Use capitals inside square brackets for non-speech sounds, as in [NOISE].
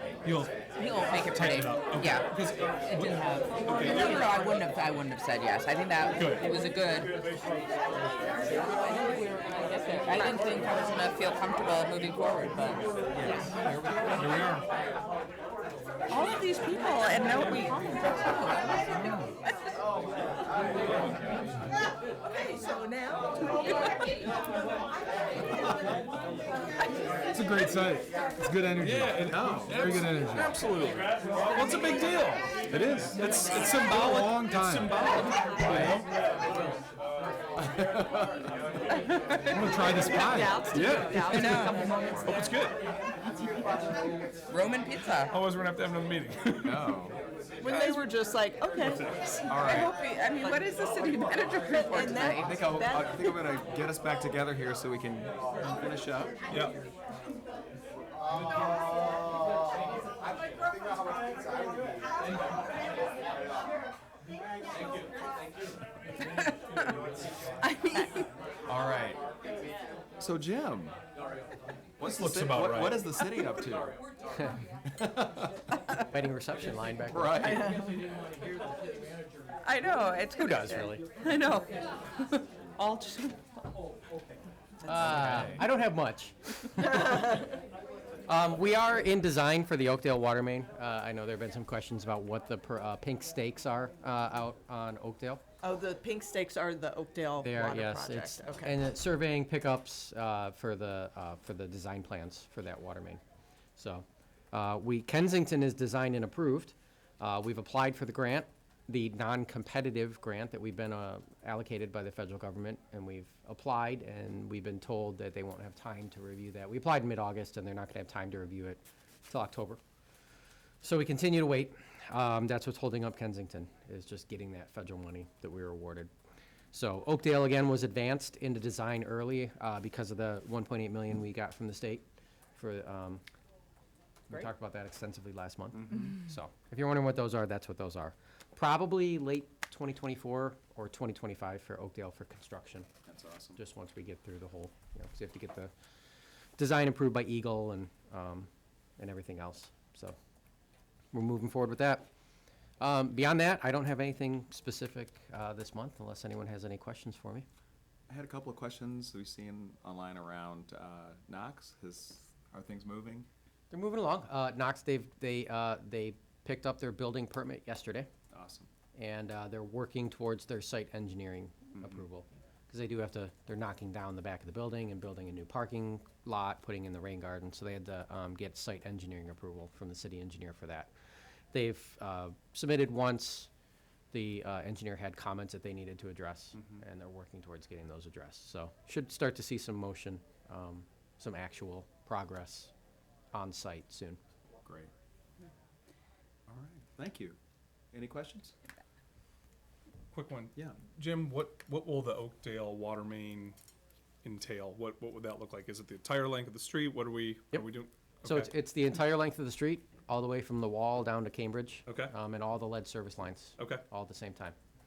You'll he'll make it pretty. tighten it up. Okay. Yeah. Because uh, It did have. No, no, no, I wouldn't have. I wouldn't have said yes. I think that Good. it was a good. I think we were gonna get there. I didn't think I was gonna feel comfortable moving forward, but here we are. all of these people and no, we. So now, It's a great site. It's good energy. Yeah, and- no, very good energy. Absolutely. Well, it's a big deal. It is. It's, it's symbolic. long time. It's symbolic. [LAUGHS] I'm gonna try this pie. Yeah. I know. Hope Oh, it's good. Roman pizza. Otherwise, we're gonna have to have another meeting. [LAUGHS] No. when they were just like, okay, All I right. hope. He, I mean, what is the city manager report And that- I tonight? think, I'll, That- I think I'm gonna get us back together here so we can finish up. yeah. I mean, All right. So Jim, what's looks the city, about what, right. what is the city up [LAUGHS] to? Waiting reception line back. there. right. I know. It's Who does really? I know. All just. Uh, I don't have much. um, we are in design for the Oakdale water main. Uh, I know there have been some questions about what the per, uh, pink stakes are uh, out on Oakdale. oh, the pink stakes are the Oakdale They are water yes, project. it's okay. and it's surveying pickups uh, for the uh, for the design plans for that water main. So uh, we Kensington is designed and approved. Uh, we've applied for the grant, the non-competitive grant that we've been uh, allocated by the federal government, and we've applied and we've been told that they won't have time to review that. We applied in mid-August, and they're not going to have time to review it till October. So we continue to wait. Um, that's what's holding up Kensington, is just getting that federal money that we were awarded. So Oakdale, again, was advanced into design early, uh, because of the one point eight million we got from the state for, um, we Great. talked about that extensively last month. So, if you're wondering what those are, that's what those are. Probably late twenty twenty-four or twenty twenty-five for Oakdale for construction, That's awesome. just once we get through the whole, you know, 'cause you have to get the design approved by Eagle and, um, and everything else, so we're moving forward with that. Um, beyond that, I don't have anything specific uh, this month, unless anyone has any questions for me. I had a couple of questions we've seen online around uh, Knox. Has are things moving? They're moving along. Uh, Knox, they've they uh, they picked up their building permit yesterday, Awesome. and uh, they're working towards their site engineering approval because they do have to. They're knocking down the back of the building and building a new parking lot, putting in the rain garden. So they had to um, get site engineering approval from the city engineer for that. They've uh, submitted once. The uh, engineer had comments that they needed to address, and they're working towards getting those addressed. So should start to see some motion, um, some actual progress on site soon. Great. All right. Thank you. Any questions? Quick one. Yeah. Jim, what what will the Oakdale water main entail? What what would that look like? Is it the entire length of the street? What are we Yep. are we doing? So it's, it's the entire length of the street, all the way from the wall down to Cambridge. Okay. Um, and all the lead service lines. Okay. All at the same time.